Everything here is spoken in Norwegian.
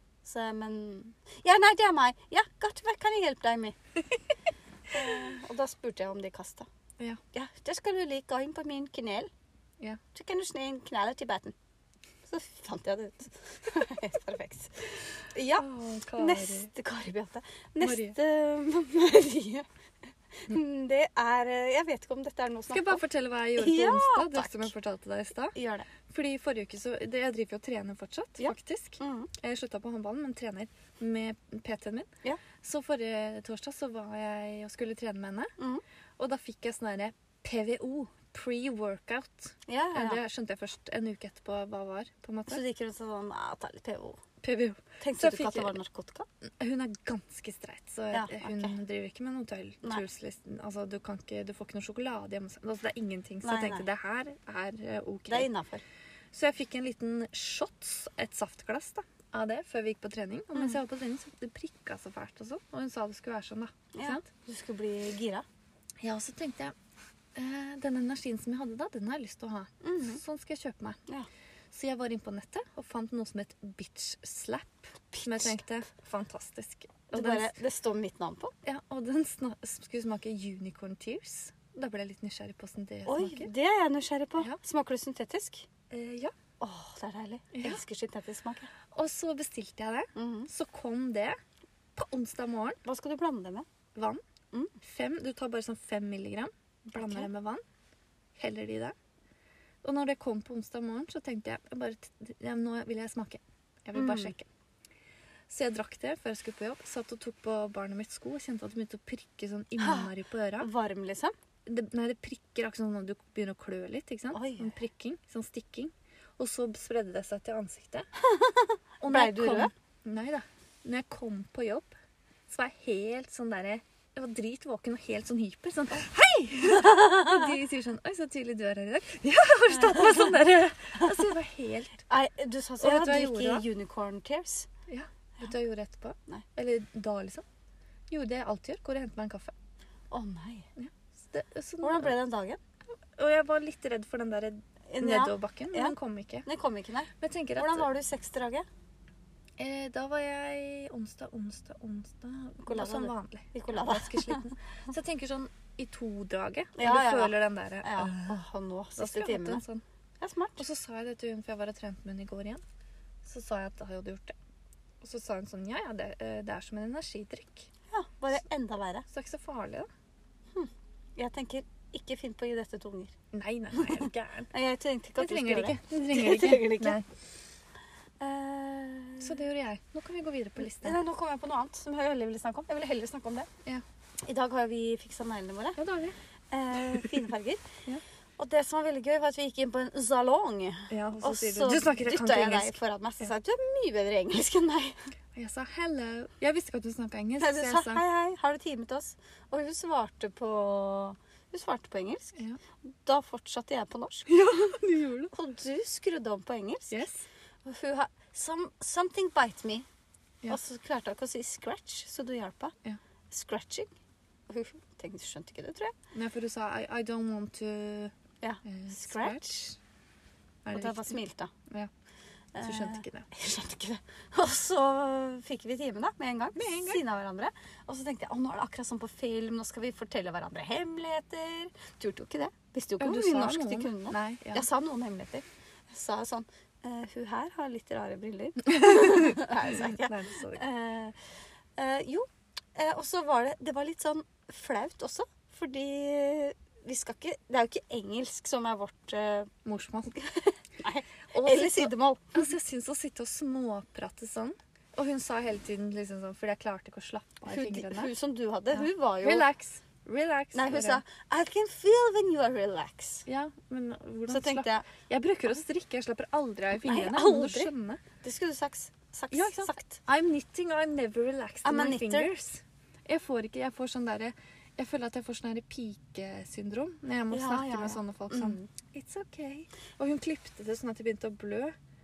Så, men Ja, nei, det er meg. Ja, godt, hva kan jeg hjelpe deg med? Eh, og da spurte jeg om de kasta. Ja. Ja, da skal du like gå inn på min knel. Ja. Så kan du sne inn knallet til batten. Så fant jeg det ut. Helt perfekt. Ja. Å, Kari. Neste Kari Beate. Marie. Neste Marie. Det er eh, Jeg vet ikke om dette er noe å Skal jeg snakke bare om. fortelle hva jeg gjorde på Ja, onsdag? Det takk. som jeg fortalte deg i stad. Gjør det. Fordi forrige uke så det, Jeg driver jo og trener fortsatt, Ja. faktisk. Mm. Jeg slutta på håndballen, men trener med PT-en min. Ja. Så forrige torsdag så var jeg og skulle trene med henne. Mhm. Og da fikk jeg sånn derre PVO. Pre-workout. Ja, ja, ja. Det skjønte jeg først en uke etterpå hva var. på Så en måte. du gikk rundt og sa sånn «Ah, Ta litt PO. PVO. Tenkte Så du fikk ikke at det jeg- var narkotika? Hun er ganske streit, så Ja, hun ok. driver ikke med noe tøll. Nei. Truslisten. Altså, du, kan ikke, du får ikke noe sjokolade hjemme hos altså, Det er ingenting. Så Nei, jeg nei. tenkte det her er eh, OK. Det er innafor. Så jeg fikk en liten shots, et saftglass, da, av det før vi gikk på trening. Og Mm. mens jeg var på trening, så det prikka så fælt og sånn. Og hun sa det skulle være sånn, da. Ikke Ja. sant? Du skulle bli gira. Ja, og så tenkte jeg eh, den energien som jeg hadde da, den har jeg lyst til å ha. Mhm. Sånn skal jeg kjøpe meg. Ja. Så jeg var inne på nettet og fant noe som het bitch slap. Som jeg tenkte fantastisk. Du Og den, bare, det står mitt navn på. ja, og den sna- skulle smake unicorn tears. Da ble jeg litt nysgjerrig på hvordan det Oi, smaker. det er jeg nysgjerrig på. Ja. Smaker det syntetisk? Eh, ja. Å, det er deilig. Jeg Ja. elsker syntetisk smak. jeg. Og så bestilte jeg det. Mhm. Så kom det på onsdag morgen. Hva skal du blande det med? vann. Mm. Fem, du tar bare sånn fem milligram, blander Ok. det med vann, heller det i det. Og når det kom på onsdag morgen, så tenkte jeg, jeg bare, t- ja, nå vil jeg smake. Jeg vil bare Mm. sjekke. Så jeg drakk det før jeg skulle på jobb. Satt og tok på barnet mitt sko og kjente at det begynte å prikke sånn innmari på øra. Varm, liksom? Det, nei, det prikker akkurat sånn når du begynner å klø litt. ikke sant? Oi. Sånn prikking, sånn stikking. Og så spredde det seg til ansiktet. Blei Og når jeg du kom- rød? Nei da. Når jeg kom på jobb, så var jeg helt sånn derre Jeg var dritvåken og helt sånn hyper. Sånn Hei! Og de sier sånn Oi, så tidlig du er her i dag. Ja, har du tatt meg sånn derre Altså, jeg var helt Nei, du sa Og sånn vet at du hva jeg du gikk gjorde i unicorn tears. Ja. Vet du hva jeg gjorde etterpå? Nei. Eller da, liksom. Gjorde det jeg alltid gjør. Går og henter meg en kaffe. Å nei. Så det, så, sånn- Hvordan ble den dagen? Og jeg var litt redd for den derre nedoverbakken, men Ja. den kom ikke. Den kom ikke, nei. Men jeg tenker at Hvordan var du i sexdraget? Eh, da var jeg onsdag, onsdag, onsdag Hvor og lava Som du? vanlig. I Jeg var kolada? ganske sliten. Så jeg tenker sånn i to-draget. Når Ja, du ja, ja. føler den der Ja. øh, Åh, nå, da siste skulle jeg hatt timene. en sånn. Det er smart. Og så sa jeg det til hun, for jeg var og trente med hun i går igjen. Så sa jeg at jeg hadde gjort det. Og så sa hun sånn Ja, ja, det, øh, det er som en energidrikk. Ja, bare enda verre. Så det er ikke så farlig, da. Jeg tenker ikke finn på å gi dette til unger. Nei, nei, nei, er du gæren. Nei, Jeg tenkte ikke Det at du trenger skulle gjøre det det. ikke. Det trenger det trenger det ikke. ikke. Nei. Eh, Så det gjorde jeg. Nå kan vi gå videre på lista. Nei, nå kom jeg på noe annet som jeg heller ville snakke om. Jeg ville heller snakke om det. Ja. I dag har vi fiksa neglene våre. Ja, dårlig. Eh, fine farger. Ja. Og det som var veldig gøy, var at vi gikk inn på en salong. Ja, og så Og sier så du Du snakker jeg kan dytta ikke jeg deg engelsk. foran meg og sa at du er mye bedre i engelsk enn meg. Og jeg sa hello. Jeg visste ikke at du snakka engelsk. Nei, du så jeg sa hei, hei, har du time til oss? Og hun svarte på Hun svarte på engelsk. Ja. Da fortsatte jeg på norsk. Du gjorde det. Og du skrudde om på engelsk. Yes. Og hun har Some, 'Something bite me'. Ja. Og så klarte hun ikke å si 'scratch', så du hjalp henne. Ja. Scratching. Og hun tenkte, skjønte ikke det, tror jeg. Nei, for du sa I, I don't want to Ja. eh, Scratch. Er Og det da bare riktig? smilte hun. Ja. Så du skjønte Eh, ikke det. Jeg skjønte ikke det. Og så fikk vi time da, med en gang. Med en gang. Siden av hverandre. Og så tenkte jeg å, nå er det akkurat som på film, nå skal vi fortelle hverandre hemmeligheter. Turte jo ikke det. Visste jo ikke hvor mye norsk de kunne. Nei, ja. Jeg sa noen hemmeligheter. Jeg sa sånn eh, Hun her har litt rare briller. Nei, det sa jeg ikke. Nei, det sa du ikke. Eh, eh, jo. Eh, og så var det Det var litt sånn flaut også, fordi vi skal ikke Det er jo ikke engelsk som er vårt eh, Morsmål. Nei. Og Eller sitte- sidemål. altså, jeg syns å sitte og småprate sånn Og hun sa hele tiden liksom sånn Fordi jeg klarte ikke å slappe av i Hun, fingrene. hun som du hadde, hun var jo Relax. Relax. Nei, hun bare. sa I can feel when you are relaxed. Ja, men hvordan Så tenkte jeg slapp- Jeg bruker å strikke. Jeg slapper aldri av i fingrene. Nei, det må du aldri. skjønne. Det skulle du sagt. Sagt. Ja, ikke sant? sagt. I'm knitting and I'm never relaxed I'm in a my knitter. fingers. Jeg får ikke Jeg får sånn derre Jeg føler at jeg får sånn derre pikesyndrom når jeg må Ja, snakke ja, med ja. sånne folk sånn Mm. It's okay. Og hun klipte det sånn at det begynte å blø.